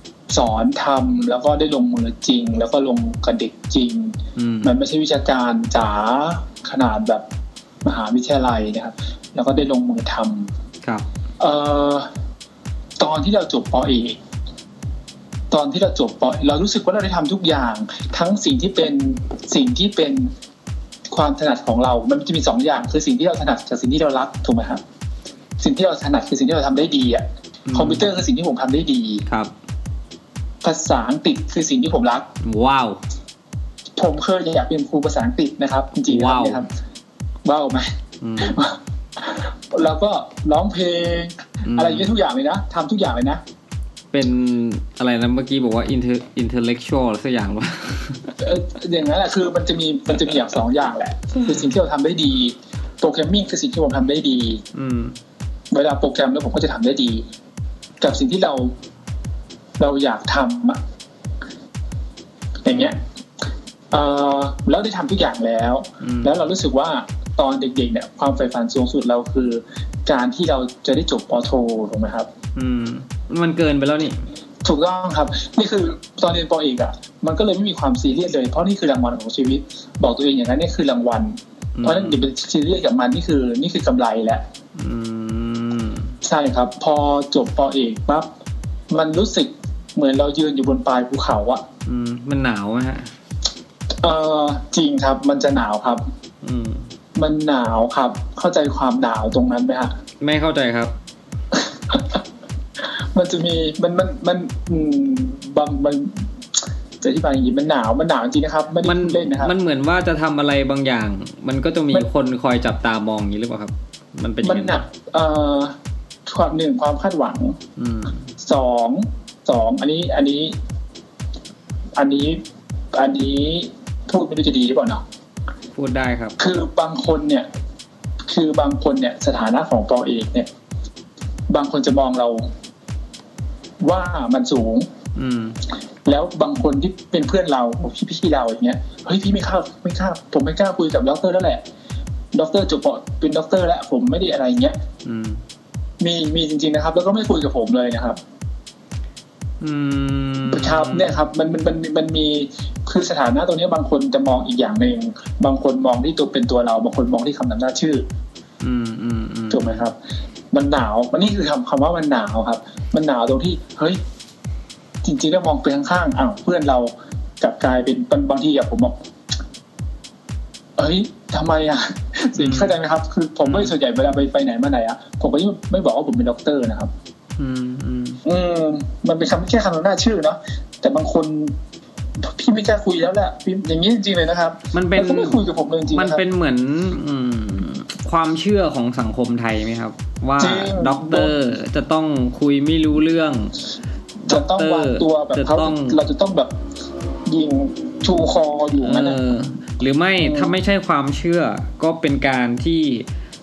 สอนทำแล้วก็ได้ลงมือจริง แล้วก็ลงกับเด็กจริง อืม มันไม่ใช่วิชาการจ๋าขนาดแบบมหาวิทยาลัยนะครับ แล้วก็ได้ลงมือทำ ครับ เอ่อตอนที่เราจบปอเอกตอนที่เราจบปอเรารู้สึกว่าเราได้ทำทุกอย่าง ทั้งสิ่งที่เป็นสิ่งที่เป็นความถนัดของเรา มันจะมีสองอย่าง คือสิ่งที่เราถนัดกับสิ่งที่เรารักถูกไหมครับสิ่งที่เราถนัดคือสิ่งที่เราทำได้ดีอ่ะ อืม คอมพิวเตอร์คือสิ่งที่ผมทำได้ดี ครับ ภาษาอังกฤษคือสิ่งที่ผมรัก ว้าว ผมเคยอยากเป็นครูภาษาอังกฤษนะครับ จริงๆนะคว้าวรับเนี่ยครับว้าวไหม อืม แล้วก็ร้องเพลง อืม อะไรอย่างเงี้ยทุกอย่างเลยนะทำทุกอย่างเลยนะ เป็นอะไรนะเมื่อกี้บอกว่า inter intellectual สักอย่างวะ เอ่ออย่างนั้นแหละคือมันจะมีมันจะมีอย่างสองอย่างแหละ คือสิ่งที่เราทำได้ดีโปรแกรมมิ่งคือสิ่งที่ผมทำได้ดี อืม เวลาโปรแกรมแล้วผมก็จะทำได้ดี กับสิ่งที่เราเราอยากทำอะอย่างเงี้ยเออแล้วได้ทำทุกอย่างแล้ว อืม แล้วเรารู้สึกว่าตอนเด็กๆเนี่ยความใฝ่ฝันสูงสุดเราคือ การที่เราจะได้จบปอโทถูกไหมครับ อืม มันเกินไปแล้วนี่ ถูกต้องครับ นี่คือตอนเรียนปอเอกอะมันก็เลยไม่มีความซีเรียสเลย เพราะนี่คือรางวัลของชีวิต บอกตัวเองอย่างนั้นนี่คือรางวัล อืม เพราะฉะนั้นอย่าไปซีเรียสกับมันนี่คือ นี่คือกำไรแหละ อืม ใช่ครับ พอจบปอเอกปั๊บมันรู้สึกเหมือนเรายืนอยู่บนปลายภูเขาอะ อืม มันหนาวอะฮะ เออจริงครับ มันจะหนาวครับ อืม มันหนาวครับ เข้าใจความหนาวตรงนั้นไหมฮะ ไม่เข้าใจครับ มันจะมีมันมันมันอืมบางมันจะอธิบายอย่างนี้มันหนาวมันหนาวจริงนะครับไม่ได้ มัน พูดเล่นนะครับ มันเหมือนว่าจะทำอะไรบางอย่าง มันก็จะมีคนคอยจับตามองอย่างนี้หรือเปล่าครับ มันเป็นอ มัน ย่าง หนั นั้ ก น เอ่อความหนึ่งความคาดหวัง อืม สองสองอันนี้อันนี้ อันนี้อันนี้พูดไม่รู้จะดีหรือเปล่าเนาะ พูดได้ครับ คือบางคนเนี่ย คือบางคนเนี่ย สถานะของปอเอกเนี่ย บางคนจะมองเรา ว่ามันสูง อืม แล้วบางคนที่เป็นเพื่อนเราพี่พี่เราอย่างเงี้ยเฮ้ยพี่ไม่กล้าไม่กล้าผมไม่กล้าคุยกับด็อกเตอร์แล้วแหละด็อกเตอร์จบปอเป็นด็อกเตอร์แล้วผมไม่ได้อะไรอย่างเงี้ย อืม มีมีจริงๆนะครับ แล้วก็ไม่คุยกับผมเลยนะครับ อืม ครับเนี่ยครับมันมันมันมันมีคือสถานะตรงเนี้ยบางคนจะมองอีกอย่างหนึ่งบางคนมองที่ตัวเป็นตัวเรา บางคนมองที่คำนำหน้าชื่อ อืมอืมอืม ถูกไหมครับ มันหนาวมันนี่คือคำคำว่ามันหนาวครับ มันหนาวตรงที่เฮ้ยจริงๆแล้วมองไปข้างๆอ้าวเพื่อนเรากลับกลายเป็นบางบางทีอะผมบอกเอ้ยทำไมอะสิ่งเข้าใจไหมครับ คือผมไม่ส่วนใหญ่เวลาไปไปไหนมาไหนอะผมก็ไม่บอกว่าผมเป็นด็อกเตอร์นะครับ อืมอืม อืมมันเป็นคำแค่คำนำหน้าชื่อเนาะแต่บางคนพี่ไม่กล้าคุยแล้วแหละพี่อย่างนี้จริงๆเลยนะครับ มันเป็น แล้วก็ไม่คุยกับผมเลยจริงๆ มัน นะครับ เป็นเหมือนอมความเชื่อของสังคมไทยไหมครับ ว่า จริง ด็อกเตอร์จะต้องคุยไม่รู้เรื่อง จะต้องวางตัวแบบเขา จะต้อง เราจะต้องแบบยิงชูคออยู่ เอ นั่นนะ อหรือไม่ อืม ถ้าไม่ใช่ความเชื่อก็เป็นการที่